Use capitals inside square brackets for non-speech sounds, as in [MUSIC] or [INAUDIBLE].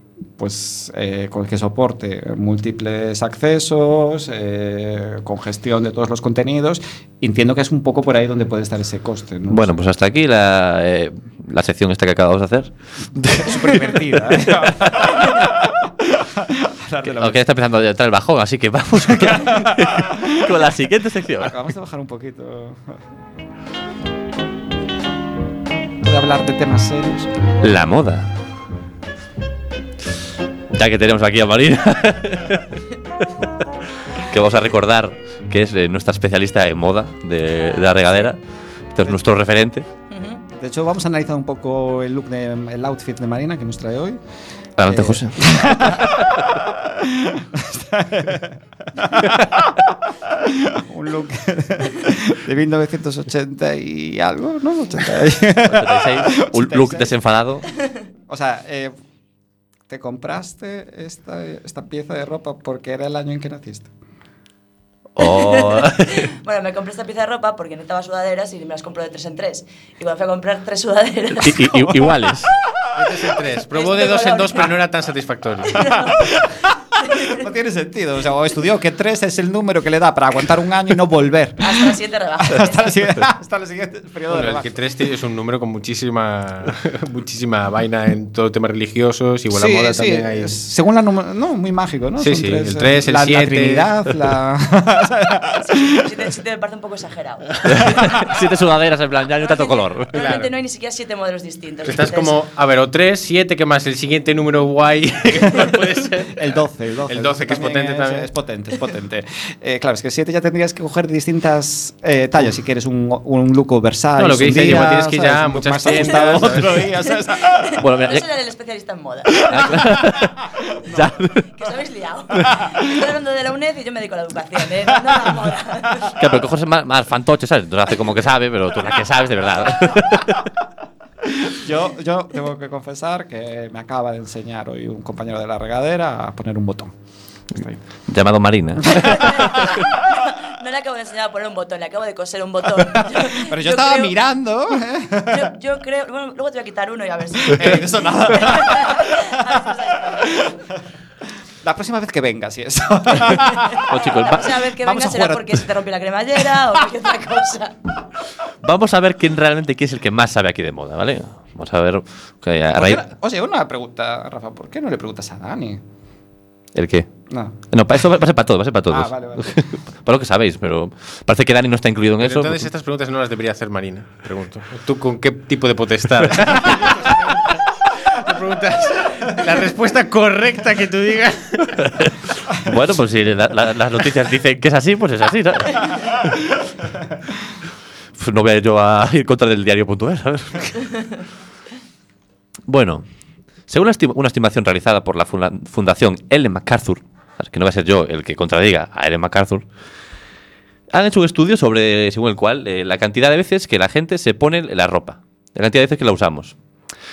pues eh, con que soporte múltiples accesos, eh, con gestión de todos los contenidos, entiendo que es un poco por ahí donde puede estar ese coste. ¿no? Bueno, pues hasta aquí la, eh, la sección esta que acabamos de hacer. Es [LAUGHS] súper divertida. ¿eh? Hablar de lo Aunque ya está empezando a entrar el bajón, así que vamos con [LAUGHS] la- con la siguiente sección. Acabamos de bajar un poquito. De hablar de temas serios. La moda. Ya que tenemos aquí a Marina. que vamos a recordar que es eh, nuestra especialista en moda de, de la regadera. Este es nuestro referente. Ujú. De hecho, vamos a analizar un poco el look, de, el outfit de Marina que nos trae hoy. Adelante, Eh, José. Un look [LAUGHS] de 1980 y algo, ¿no? 80 y- [LAUGHS] 86, un look desenfadado. O sea, eh, te compraste esta, esta pieza de ropa porque era el año en que naciste. O- Bueno, me compré esta pieza de ropa porque necesitaba sudaderas y me las compro de tres en tres. Y cuando fui a comprar tres sudaderas. i- i- i- iguales. Tres en tres. Probó de Este dos en color. dos, pero no era [LAUGHS] tan satisfactorio. No tiene sentido. O sea, o estudió que 3 es el número que le da para aguantar un año y no volver. Hasta las siete rebajas. [LAUGHS] Hasta el [LAUGHS] siguiente, hasta el siguiente periodo Bueno, de el rebaja. que tres tío, es un número con muchísima, [LAUGHS] muchísima vaina en todo temas religiosos, igual Sí, la moda sí, también hay. es- Según la número. No, muy mágico, ¿no? eh, Sí, sí, el tres, el la, siete. La Trinidad, la. [LAUGHS] Si te, sí te parece un [LAUGHS] poco exagerado. Siete sudaderas en plan, ya no hay tanto color. Realmente Claro. [LAUGHS] no hay ni siquiera siete modelos distintos. Estás Entonces, como, a ver, o tres, siete, ¿qué más? El siguiente [LAUGHS] número guay. [LAUGHS] ¿Cuál puede ser? El 12, el 12. El 12, que es potente es, también. Es potente, es potente. Eh, claro, es que 7 ya tendrías que coger distintas eh, tallas si quieres un, un look oversize. No, lo que un dice día, Gemma, tienes que ir ya ¿sabes? a Un look muchas más tiendas, ajustado ¿sabes? otro día, [LAUGHS] ¿sabes? Bueno, mira, No ya- Eh. soy el especialista en moda. [LAUGHS] ya- Que os habéis [LAUGHS] liado. Estoy hablando de la UNED y yo me dedico a la educación, ¿eh? No a la moda. [LAUGHS] Claro, pero que José es más, más fantoche, ¿sabes? Entonces hace como que sabe, pero tú la que sabes de verdad. Yo, yo tengo que confesar que me acaba de enseñar hoy un compañero de la regadera a poner un botón. Llamado Marina. No le acabo de enseñar a poner un botón, le acabo de coser un botón. Pero yo, estaba creo- mirando. ¿eh? Yo, yo creo. Bueno, luego te voy a quitar uno y a ver si. Eh, eso nada. A ver si os dais La próxima vez que vengas y eso. Oh, chicos, cuenta. va- O sea, a ver qué Vamos venga a será jugar a- porque se te rompió la cremallera o cualquier otra [LAUGHS] cosa. Vamos a ver quién realmente quién es el que más sabe aquí de moda, ¿vale? Vamos a ver. que a ¿Por raíz- qué no- Oye, una pregunta, Rafa, ¿por qué no le preguntas a Dani? ¿El qué? No. No, para eso va va a ser para todos, va a ser para todos. Ah, vale, vale. para lo que sabéis, pero parece que Dani no está incluido en Pero eso. entonces estas preguntas no las debería hacer Marina, pregunto. ¿Tú con qué tipo de potestad? [LAUGHS] Te preguntas la respuesta correcta que tú digas. Bueno, pues si la- la- las noticias dicen que es así, pues [LAUGHS] es así. ¿no? Pues no voy a yo a [LAUGHS] ir contra del diario.es. ¿sabes? [LAUGHS] Bueno, según la estima- una estimación realizada por la funda- Fundación Ellen MacArthur, que no va a ser yo el que contradiga a Ellen MacArthur, han hecho un estudio sobre, según el cual, eh, la cantidad de veces que la gente se pone la ropa, la cantidad de veces que la usamos.